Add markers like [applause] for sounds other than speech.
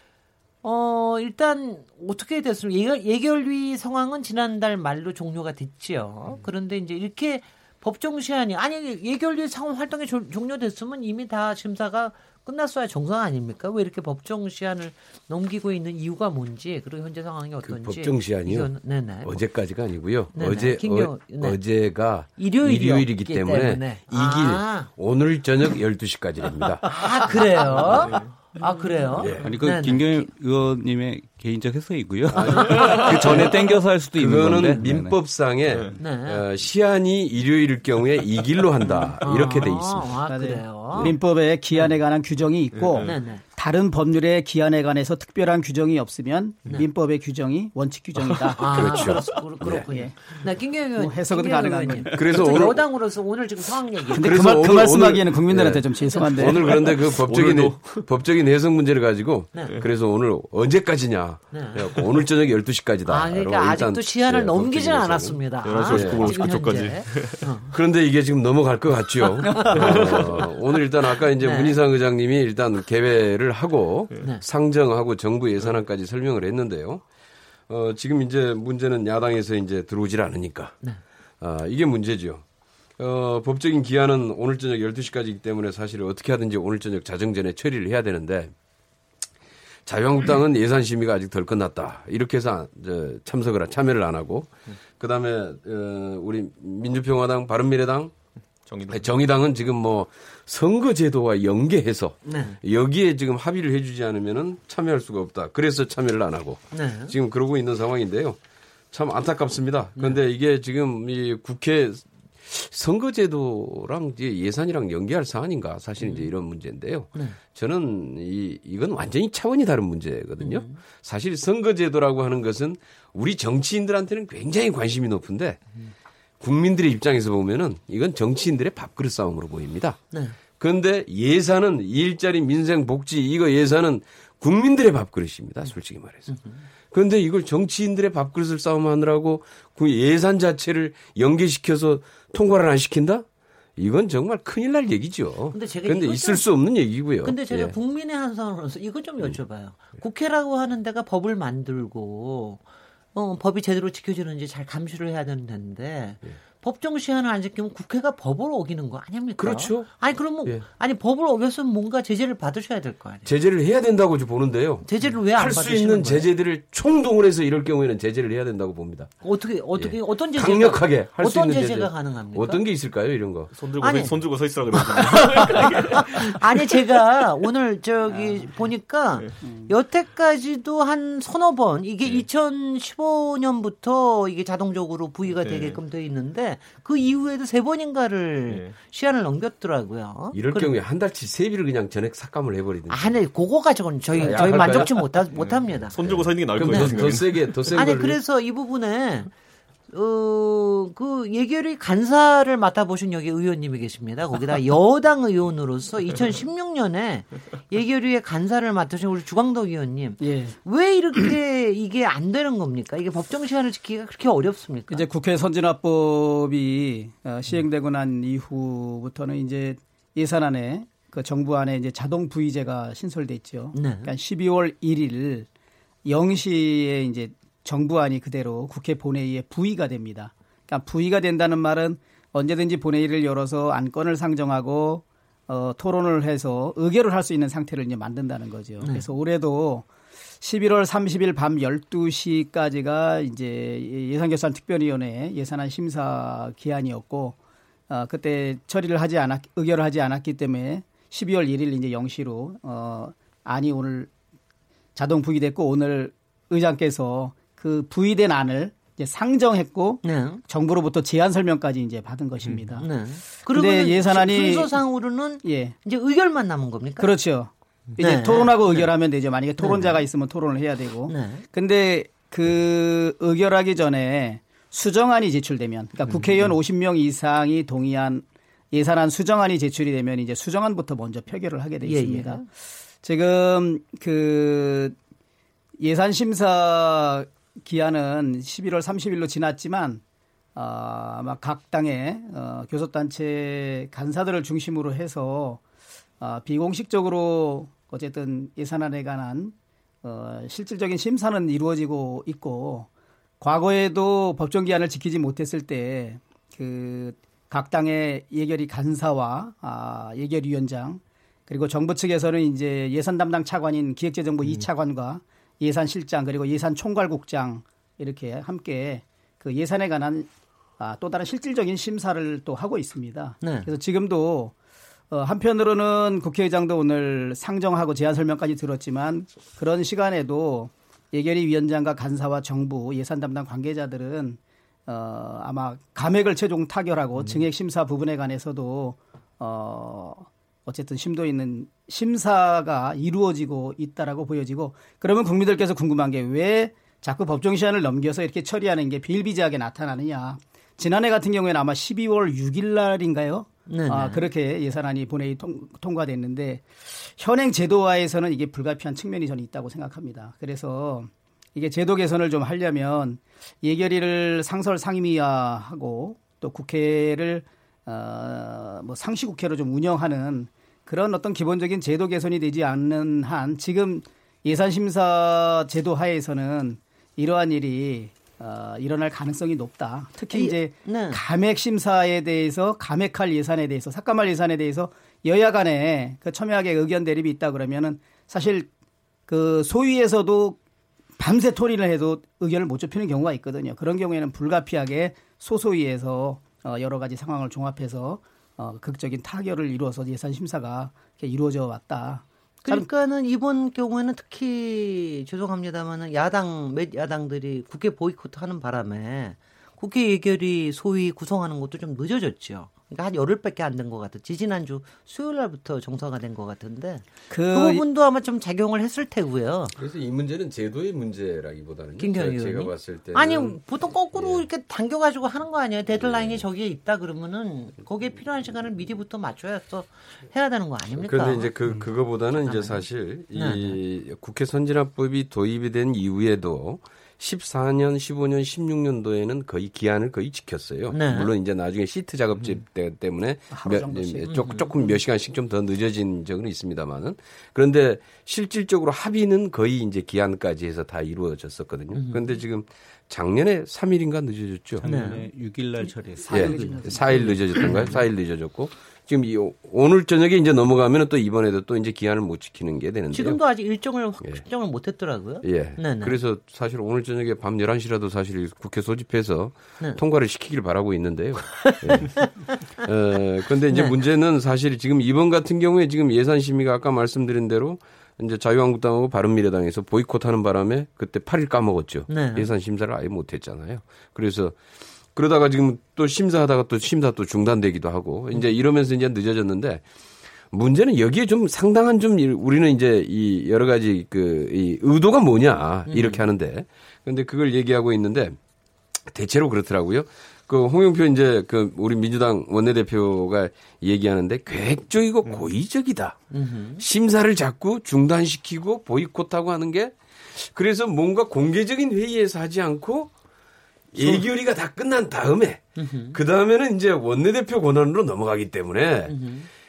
어, 일단 어떻게 됐습니까? 예결, 예결위 상황은 지난달 말로 종료가 됐지요. 그런데 이제 이렇게 법정 시한이 아니 예결위 상황 활동이 조- 종료됐으면 이미 다 심사가 끝났어야 정상 아닙니까? 왜 이렇게 법정 시한을 넘기고 있는 이유가 뭔지 그리고 현재 상황이 그 어떤지 법정 시한이요. 네네. 어제까지가 아니고요. 네네. 어제 김경- 어, 네. 어 제가 일요일이었기 일요일이기 때문에, 때문에. 이길 아. 오늘 저녁 12시까지입니다. 아 그래요? 아 그래요? 아니 그 네네. 김경일 의원님의 개인적 해석이고요. [laughs] 그 전에 땡겨서 할 수도 있는 건데. 그거는 민법상에 네. 어, 시한이 일요일일 경우에 이 길로 한다 이렇게 돼 있습니다. 아. 그래요? 민법에 기한에 관한 규정이 있고 네네. 다른 법률의 기한에 관해서 특별한 규정이 없으면 민법의 규정이 원칙 규정이다. [laughs] 아, 그렇죠. 그렇, 그렇군요. 네, 김경영 의원. 뭐 해석은 의원님. 그래서 오늘- 여당으로서 오늘 지금 상황 얘기. 근데 그, 그 오늘- 말씀하기에는 오늘- 국민들한테 예. 좀 죄송한데 [laughs] 오늘 그런데 그 법적인 오늘도? 법적인 해석 문제를 가지고 네. 그래서 오늘 언제까지냐 네. 오늘 저녁 12시까지다. 아, 그러니까 아직도 시한을 넘기진 않았습니다. 11시 59분, 지금 59초까지. 현재. 어. 그런데 이게 지금 넘어갈 것 같죠. [laughs] 어, 오늘 일단 아까 이제 네. 문희상 의장님이 일단 개회를 하고 네. 상정하고 정부 예산안까지 설명을 했는데요. 어, 지금 이제 문제는 야당에서 이제 들어오질 않으니까. 네. 아, 이게 문제죠. 어, 법적인 기한은 오늘 저녁 12시까지이기 때문에 사실 어떻게 하든지 오늘 저녁 자정 전에 처리를 해야 되는데 자유한국당은 예산 심의가 아직 덜 끝났다. 이렇게 해서 참석을 하- 참여를 안 하고 그다음에 어, 우리 민주평화당 바른미래당 정의도 아니, 정의당은 지금 뭐 선거제도와 연계해서 네. 여기에 지금 합의를 해주지 않으면은 참여할 수가 없다. 그래서 참여를 안 하고 네. 지금 그러고 있는 상황인데요. 참 안타깝습니다. 그런데 이게 지금 이 국회 선거제도랑 이제 예산이랑 연계할 사안인가 사실 이제 이런 문제인데요. 네. 저는 이 이건 완전히 차원이 다른 문제거든요. 사실 선거제도라고 하는 것은 우리 정치인들한테는 굉장히 관심이 높은데 국민들의 입장에서 보면은 이건 정치인들의 밥그릇 싸움으로 보입니다. 네. 그런데 예산은 일자리 민생 복지 이거 예산은 국민들의 밥그릇입니다. 솔직히 말해서. 그런데 이걸 정치인들의 밥그릇을 싸움하느라고 그 예산 자체를 연계시켜서 통과를 안 시킨다? 이건 정말 큰일 날 얘기죠. 근데 제가 그런데 이거 있을 좀- 수 없는 얘기고요. 근데 제가 예. 국민의 한 사람으로서 이거 좀 여쭤봐요. 국회라고 하는 데가 법을 만들고 어, 법이 제대로 지켜지는지 잘 감시를 해야 되는 데인데 예. 법정 시한을 안 지키면 국회가 법을 어기는 거 아닙니까? 그렇죠. 아니 그러면 예. 아니 법을 어겼으면 뭔가 제재를 받으셔야 될 거 아니에요. 제재를 해야 된다고 저 보는데요. 제재를 왜안할수 받으시는 있는 거예요? 제재들을 총동원 해서 이럴 경우에는 제재를 해야 된다고 봅니다. 어떻게 어떻게 어떤 제재가 강력하게 할수 어떤 있는 제재가 제재. 가능합니까? 어떤 게 있을까요, 이런 거? 손 들고 아니. 서, 손 들고 서 있으라 그러거든요. [laughs] 아니 제가 오늘 저기 아. 보니까 네. 여태까지도 한 서너 번 이게 2015년부터 이게 자동적으로 부의가 네. 되게끔 돼 있는데 그 이후에도 세 번인가를 네. 시한을 넘겼더라고요. 이럴 그래- 경우에 한 달치 세비를 그냥 전액 삭감을 해버리든지. 아니 그거 가지고는 저희 아, 저희 할까요? 만족치 못하, 못합니다. 손 들고 서 있는 게 나을 거예요. 더, 더 세게, 더센 아니 걸. 그래서 이 부분에 어, 그 예결위 간사를 맡아보신 여기 의원님이 계십니다. 거기다 여당 의원으로서 2016년에 예결위의 간사를 맡으신 우리 주광덕 의원님. 예. 왜 이렇게 이게 안 되는 겁니까? 이게 법정 시간을 지키기가 그렇게 어렵습니까? 이제 국회 선진화법이 어, 시행되고 난 이후부터는 이제 예산안에 그 정부 안에 이제 자동 부의제가 신설됐죠. 네. 그러니까 12월 1일 0시에 이제 정부안이 그대로 국회 본회의에 부의가 됩니다. 그러니까 부의가 된다는 말은 언제든지 본회의를 열어서 안건을 상정하고 어, 토론을 해서 의결을 할 수 있는 상태를 이제 만든다는 거죠. 그래서 올해도 11월 30일 밤 12시까지가 이제 예산결산 특별위원회 예산안 심사 기한이었고 어, 그때 처리를 하지 않았 의결을 하지 않았기 때문에 12월 1일 이제 0시로 어, 안이 오늘 자동 부의됐고 오늘 의장께서 그 부의된 안을 이제 상정했고 네. 정부로부터 제안 설명까지 이제 받은 것입니다. 네. 그러면 예산안이- 순서상으로는 예. 이제 의결만 남은 겁니까? 그렇죠. 이제 네. 토론하고 의결하면 되죠. 만약에 토론자가 있으면 토론을 해야 되고. 네. 근데 그 의결하기 전에 수정안이 제출되면 음, 그러니까 국회의원 50명 이상이 동의한 예산안 수정안이 제출이 되면 이제 수정안부터 먼저 표결을 하게 돼 예, 있습니다. 예. 지금 그 예산 심사 기한은 11월 30일로 지났지만 아, 아마 각 당의 어, 교섭단체 간사들을 중심으로 해서 아, 비공식적으로 어쨌든 예산안에 관한 어, 실질적인 심사는 이루어지고 있고 과거에도 법정 기한을 지키지 못했을 때 그 각 당의 예결위 간사와 아, 예결위원장 그리고 정부 측에서는 이제 예산 담당 차관인 기획재정부 이 2차관과 예산실장 그리고 예산총괄국장 이렇게 함께 그 예산에 관한 아, 또 다른 실질적인 심사를 또 하고 있습니다. 네. 그래서 지금도 어, 한편으로는 국회의장도 오늘 상정하고 제안 설명까지 들었지만 그런 시간에도 예결위 위원장과 간사와 정부 예산 담당 관계자들은 어, 아마 감액을 최종 타결하고 증액 심사 부분에 관해서도 어, 어쨌든 심도 있는 심사가 이루어지고 있다라고 보여지고 그러면 국민들께서 궁금한 게 왜 자꾸 법정 시한을 넘겨서 이렇게 처리하는 게 비일비재하게 나타나느냐. 지난해 같은 경우에는 아마 12월 6일 날인가요? 네네. 아, 그렇게 예산안이 본회의 통, 통과됐는데 현행 제도화에서는 이게 불가피한 측면이 저는 있다고 생각합니다. 그래서 이게 제도 개선을 좀 하려면 예결위를 상설 상임위화하고 또 국회를 어, 뭐 상시국회로 좀 운영하는 그런 어떤 기본적인 제도 개선이 되지 않는 한 지금 예산심사 제도 하에서는 이러한 일이 어, 일어날 가능성이 높다. 특히 이- 이제 네. 감액 심사에 대해서 감액할 예산에 대해서 삭감할 예산에 대해서 여야 간에 그 첨예하게 의견 대립이 있다 그러면은 사실 그 소위에서도 밤새 토론을 해도 의견을 못 좁히는 경우가 있거든요. 그런 경우에는 불가피하게 소소위에서 어, 여러 가지 상황을 종합해서 어, 극적인 타결을 이루어서 예산 심사가 이루어져 왔다. 참 그러니까는 이번 경우에는 특히 죄송합니다만은 야당 몇 야당들이 국회 보이콧하는 바람에 국회 예결위 소위 구성하는 것도 좀 늦어졌죠. 그러니까 한 열흘밖에 안 된 것 같아. 지지난주 수요일 날부터 정서가 된것 같은데 그, 그 부분도 아마 좀 작용을 했을 테고요. 그래서 이 문제는 제도의 문제라기보다는 김경희 제가, 제가? 봤을 때는 아니 보통 거꾸로 예. 이렇게 당겨가지고 하는 거 아니에요? 데드라인이 저기에 있다 그러면은 거기에 필요한 시간을 미리부터 맞춰서 해야 되는 거 아닙니까? 그런데 이제 그 그거보다는 이제 사실 이 네, 국회 선진화법이 도입이 된 이후에도 14년, 15년, 16년도에는 거의 기한을 거의 지켰어요. 네. 물론 이제 나중에 시트 작업집 때- 때문에 하루 몇, 정도씩. 조금, 조금 몇 시간씩 좀 더 늦어진 적은 있습니다만은 그런데 실질적으로 합의는 거의 이제 기한까지 해서 다 이루어졌었거든요. 그런데 지금 작년에 3일인가 늦어졌죠. 작년에 6일 날 처리했어요. 예, 4일 늦어졌던가요? 4일 늦어졌고 지금 이 오- 오늘 저녁에 이제 넘어가면은 또 이번에도 또 이제 기한을 못 지키는 게 되는데요. 지금도 아직 일정을 확정을 못했더라고요. 예. 네네. 그래서 사실 오늘 저녁에 밤 11시라도 사실 국회 소집해서 네. 통과를 시키길 바라고 있는데요. [laughs] 예. 어, 근데 이제 네. 문제는 사실 지금 이번 같은 경우에 지금 예산 심의가 아까 말씀드린 대로 이제 자유한국당하고 바른미래당에서 보이콧하는 바람에 그때 8일 까먹었죠. 네. 예산 심사를 아예 못 했잖아요. 그래서 그러다가 지금 또 심사하다가 또 심사 또 중단되기도 하고 이제 이러면서 이제 늦어졌는데 문제는 여기에 좀 상당한 좀 이- 우리는 이제 이 여러 가지 그 이 의도가 뭐냐 이렇게 하는데 근데 그걸 얘기하고 있는데 대체로 그렇더라고요. 그 홍영표 이제 그 우리 민주당 원내대표가 얘기하는데 계획적이고 고의적이다. 심사를 자꾸 중단시키고 보이콧하고 하는 게 그래서 뭔가 공개적인 회의에서 하지 않고 예결위가 다 끝난 다음에 그 다음에는 이제 원내대표 권한으로 넘어가기 때문에